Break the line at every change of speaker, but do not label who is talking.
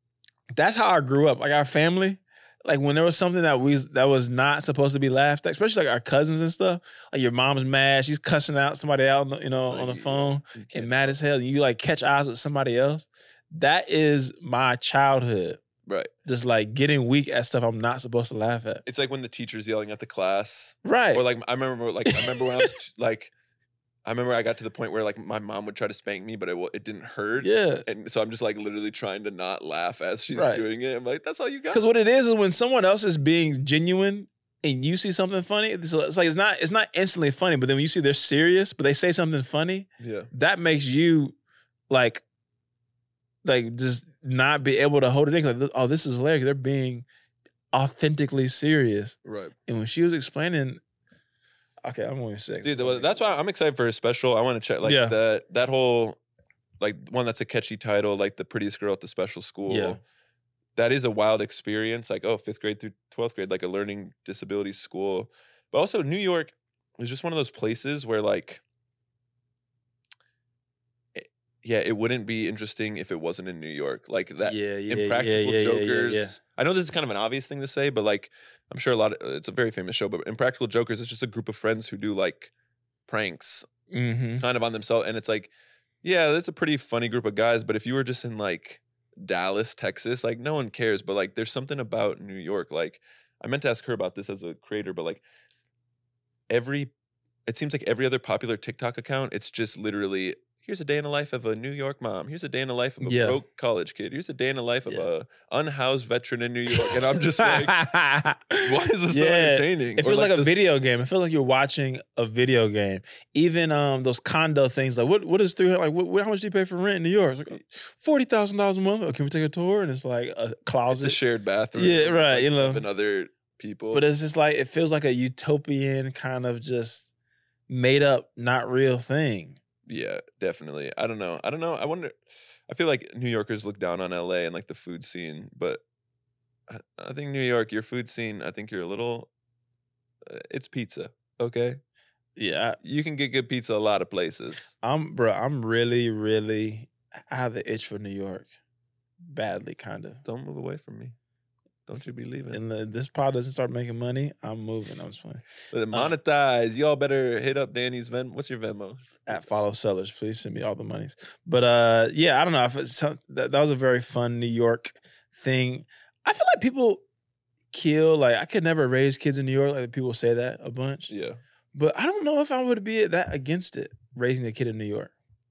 That's how I grew up. Like our family, like when there was something that we that was not supposed to be laughed at, especially like our cousins and stuff. Like your mom's mad, she's cussing out somebody out, on the- you know, on the
Like,
phone,
You
and
can't-
mad as hell. And you like catch eyes with somebody else. That is my childhood.
Right.
Just like getting weak at stuff I'm not supposed to laugh at.
It's like when the teacher's yelling at the class,
Right.
or like I remember, like I remember when I was t- like, I remember I got to the point where like my mom would try to spank me, but it wa- it didn't hurt.
yeah.
And so I'm just like literally trying to not laugh as she's
Right.
doing it. I'm like, that's all you got.
Because what it is is when someone else is being genuine and you see something funny, it's, it's like it's not it's not instantly funny, but then when you see they're serious, but they say something funny,
Yeah.
that makes you like like just not be able to hold it in. 'Cause Like, oh, this is hilarious. They're being authentically serious.
Right.
And when she was explaining, okay, I'm only six.
Dude, well, that's why I'm excited for a special. I want to check like
Yeah.
that that whole like one that's a catchy title, like the prettiest girl at the special school.
Yeah.
That is a wild experience. Like, oh, fifth grade through twelfth grade, like a learning disability school. But also New York is just one of those places where like it- yeah, it wouldn't be interesting if it wasn't in New York. Like that
yeah, yeah,
Impractical
yeah, yeah, yeah,
Jokers.
Yeah, yeah.
I know this is kind of an obvious thing to say, but like I'm sure a lot of it's a very famous show, but Impractical Jokers is just a group of friends who do like pranks
Mm-hmm.
kind of on themselves and it's like yeah, that's a pretty funny group of guys, but if you were just in like Dallas, Texas, like no one cares, but like there's something about New York like I meant to ask her about this as a creator, but like every it seems like every other popular TikTok account, it's just literally here's a day in the life of a New York mom. Here's a day in the life of a
Yeah.
broke college kid. Here's a day in the life of a
Yeah.
unhoused veteran in New York. And I'm just like, why is this so
Yeah.
entertaining?
It
Or,
feels like, a
this-
video game. It feels like you're watching a video game. Even um those condo things, like what what is three like what, what- how much do you pay for rent in New York? It's like forty thousand dollars a month. Oh, can we take a tour? And it's like a
It's a
closet.
shared bathroom.
Yeah,
with,
right,
like,
you know.
seven other people.
but it's just like it feels like a utopian kind of just made up, not real thing.
yeah, definitely. I don't know. I don't know. I wonder. I feel like New Yorkers look down on LA and like the food scene, but I, I think New York, your food scene, I think you're a little. uh, It's pizza, okay?
Yeah,
You can get good pizza a lot of places.
I, I'm bro. I'm really, really. I have the itch for New York, badly, kind of.
Don't move away from me. Don't you be leaving.
And the, this pod doesn't start making money. I'm moving. I'm just playing.
Uh, monetize. Y'all better hit up Danny's Venmo. What's your Venmo?
at follow sellers please send me all the monies but uh yeah i don't know if it's some, that, that was a very fun new york thing i feel like people kill like i could never raise kids in new york like people say that a bunch
Yeah.
but i don't know if i would be that against it raising a kid in new york